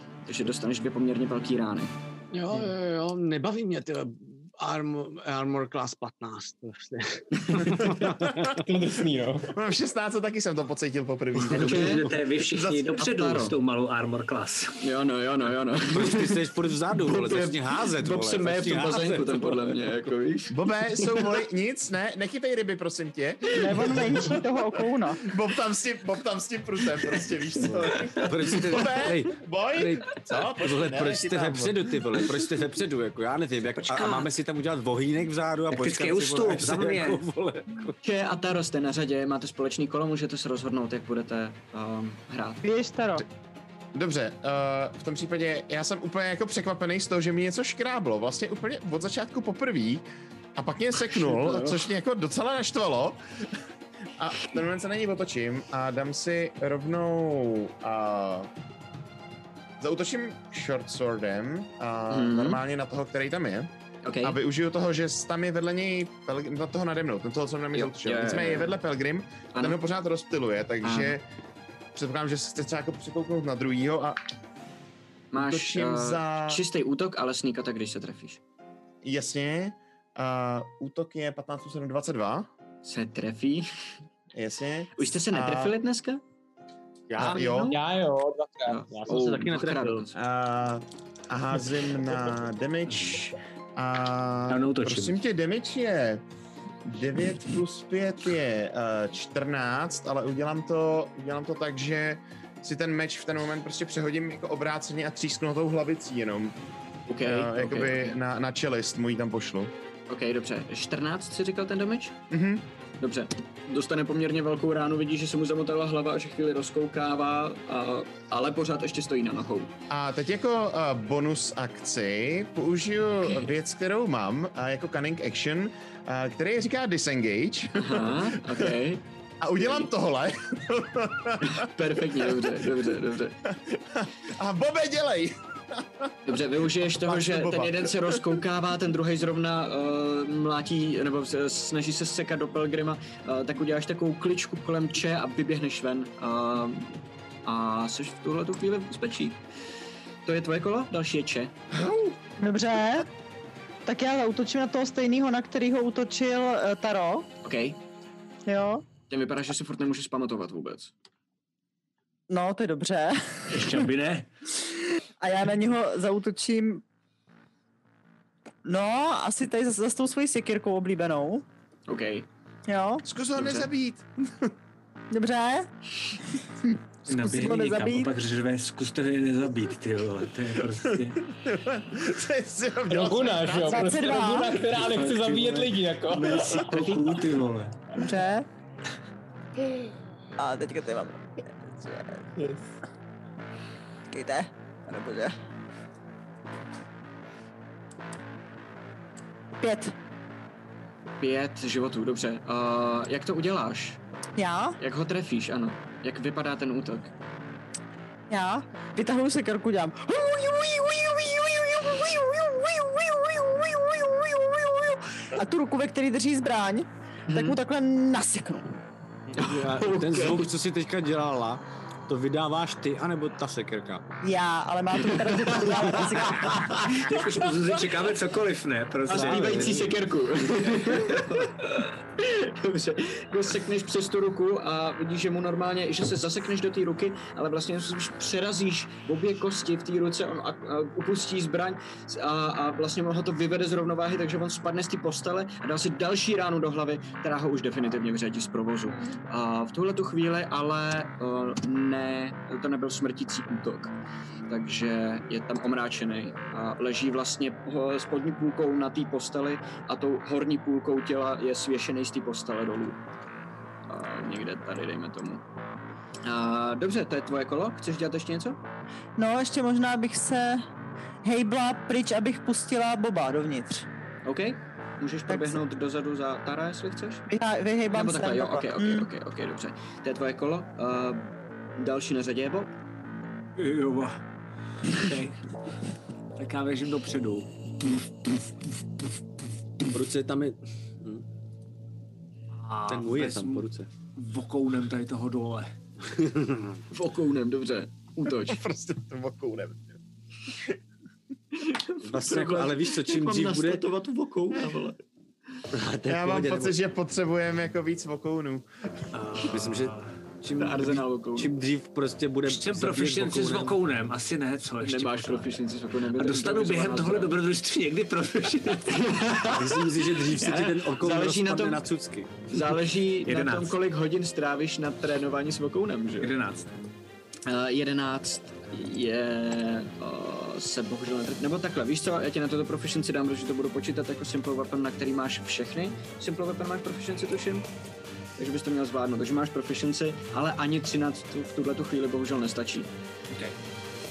Takže dostaneš dvě poměrně velký rány. Jo, jo, jo, nebaví mě ty arm, armor class 15. Prostě. To je drsný, no. Mám 16 a taky jsem to pocítil poprvé. Dobře, Dobře. že jdete vy všichni Zas- dopředu Aparo. s tou malou armor class. Jo no, jo no, jo no. Ty jsi furt vzadu, vole, začni házet, Bob vole, se meje v Prostě začni tom házet, bazénku, ten podle mě, jako víš. Bobe, jsou voli, nic, ne, nechytej ryby, prosím tě. Ne, on menší toho okouna. Bob tam s tím, Bob tam s tím prutem, prostě víš co. Proč jste, Bobe, hej, boj, hej, co? Počkej, vole, ne, proč jste nechytám, vepředu, ty vole, proč jste vepředu, jako já nevím, jak, a, a, máme si tam udělat vohýnek vzadu a Taktický počkat si, vole, ústup, až se za mě. jako, vole, Že a Taro jste na řadě, máte společný kolo, můžete se rozhodnout, jak budete um, hrát. Běž, Taro. Dobře, uh, v tom případě já jsem úplně jako překvapený z toho, že mi něco škráblo. Vlastně úplně od začátku poprvé a pak mě seknul, což mě jako docela naštvalo. A v ten moment se na něj otočím a dám si rovnou a zautočím short swordem a Mhm. hmm. normálně na toho, který tam je. Okay. A využiju toho, že tam je vedle něj Pelgrim, na toho nade mnou, ten toho, co na mě Jo, zautočil. jo, jo, Nicméně jo. je vedle Pelgrim, Ano. ten ho pořád rozptiluje, takže předpokládám, že se chce třeba jako přikouknout na druhýho a Máš útočím uh, za... čistý útok, ale sníkat, když se trefíš. Jasně. A útok je 15 7, 22. Se trefí. Jasně. Už jste se netrefili dneska? Já? Jo. Já jo, dvakrát. Já jsem Oh, se taky dvakrát netrefil. dokonce. A, a házím na damage. A Já neútočím. prosím tě, damage je 9 plus 5 je uh, 14, ale udělám to, udělám to tak, že si ten meč v ten moment prostě přehodím jako obráceně a třísknu tou hlavicí jenom. OK, Okay, uh, OK, jakoby okay. Na, na čelist mu ji tam pošlu. OK, dobře. 14 si říkal ten damage? Mhm. Dobře. Dostane poměrně velkou ránu, vidí, že se mu zamotala hlava a že chvíli rozkoukává, a, ale pořád ještě stojí na nohou. A teď jako uh, bonus akci použiju věc, kterou mám, uh, jako cunning action, uh, který říká disengage. Aha, OK. A udělám tohle. Perfektně, dobře, dobře, dobře. A Bobe, dělej! Dobře, využiješ toho, Pak že nebo ten pak. jeden se rozkoukává, ten druhý zrovna uh, mlátí, nebo se, snaží se sekat do Pelgrima, uh, tak uděláš takovou kličku kolem če a vyběhneš ven. Uh, a jsi v tuhle tu chvíli v bezpečí. To je tvoje kolo, další je če. Dobře. Tak já zautočím na toho stejného, na kterýho útočil eh, Taro. OK. Jo. Ten vypadá, že si furt nemůžeš pamatovat vůbec. No, to je dobře. Ještě by ne. A já na něho zautočím... No, asi tady za, za s tou svojí sekirkou oblíbenou. OK. Jo, Zkus ho Dobře. nezabít. dobře. Zkusím ho Naběhni někam a nezabít. pak řve, zkuste je nezabít, ty vole, to je prostě... To je si ho dělal Roguna, že jo, práci. prostě 22. Roguna, která nechce zabíjet lidi, jako. Nejsi poků, ty vole. Dobře. A teďka tady mám. Kejte. Nebo že. Pět. Pět životů, dobře. Uh, jak to uděláš? Já? Jak ho trefíš, ano. Jak vypadá ten útok? Já? Vytahuju se krku, dělám. A tu ruku, ve který drží zbraň, tak mu takhle naseknu. Já, ten zvuk, co si teďka dělala, to vydáváš ty, anebo ta sekerka. Já, ale má to teda asi Tak už po Zuzi čekáme cokoliv, ne? Prostě. A zpívající sekerku. Dobře, jako sekneš přes tu ruku a vidíš, že mu normálně, že se zasekneš do té ruky, ale vlastně spíš přerazíš obě kosti v té ruce, on a, a upustí zbraň a, a vlastně on ho to vyvede z rovnováhy, takže on spadne z té postele a dá si další ránu do hlavy, která ho už definitivně vyřadí z provozu. A v tuhle tu chvíli ale uh, ne, to nebyl smrtící útok. Takže je tam omráčený a leží vlastně eh, spodní půlkou na té posteli a tou horní půlkou těla je svěšený z té postele dolů. A někde tady, dejme tomu. A, dobře, to je tvoje kolo. Chceš dělat ještě něco? No, ještě možná bych se hejbla pryč, abych pustila Boba dovnitř. OK? Můžeš proběhnout dozadu za Tara, jestli chceš? Vyha- Vyhejbám Nebo se. takhle, jo, OK, takhle. OK, Mm. OK, OK, dobře. To je tvoje kolo. Uh, další na řadě je Bob. Jo, ba. okay. Tak já věřím dopředu. Po ruce tam je... Hm, A Ten můj je tam vezmu po ruce. Vokounem tady toho dole. V okounem, dobře. Útoč. Prostě to vokou nevím. Vlastně jako, ale víš co, čím dřív bude... v okounem, vole. A to je Já v mám pohodě, pocit, nebo- že potřebujeme jako víc vokounů. A- Myslím, že čím, To je arzenál okounem. čím dřív prostě bude... Ještě jsem zabít proficienci s vokounem- vokounem, asi ne, co ještě. Nemáš pořád. proficiency s okounem. A dostanu během tohle dobré. dobrodružství někdy proficienci. Myslím si, že dřív se ti ten okoun Záleží rozpadne na na, tom- cucky. Záleží na tom, Jedenáct. kolik hodin strávíš na trénování s vokounem, že? 11. Eh, 11 je uh, se bohužel netrefí. Nebo takhle, víš co, já ti na toto proficiency dám, protože to budu počítat jako simple weapon, na který máš všechny. Simple weapon máš proficiency, tuším. Takže bys to měl zvládnout. Takže máš proficiency, ale ani 13 tu, v tuhle tu chvíli bohužel nestačí. Okay.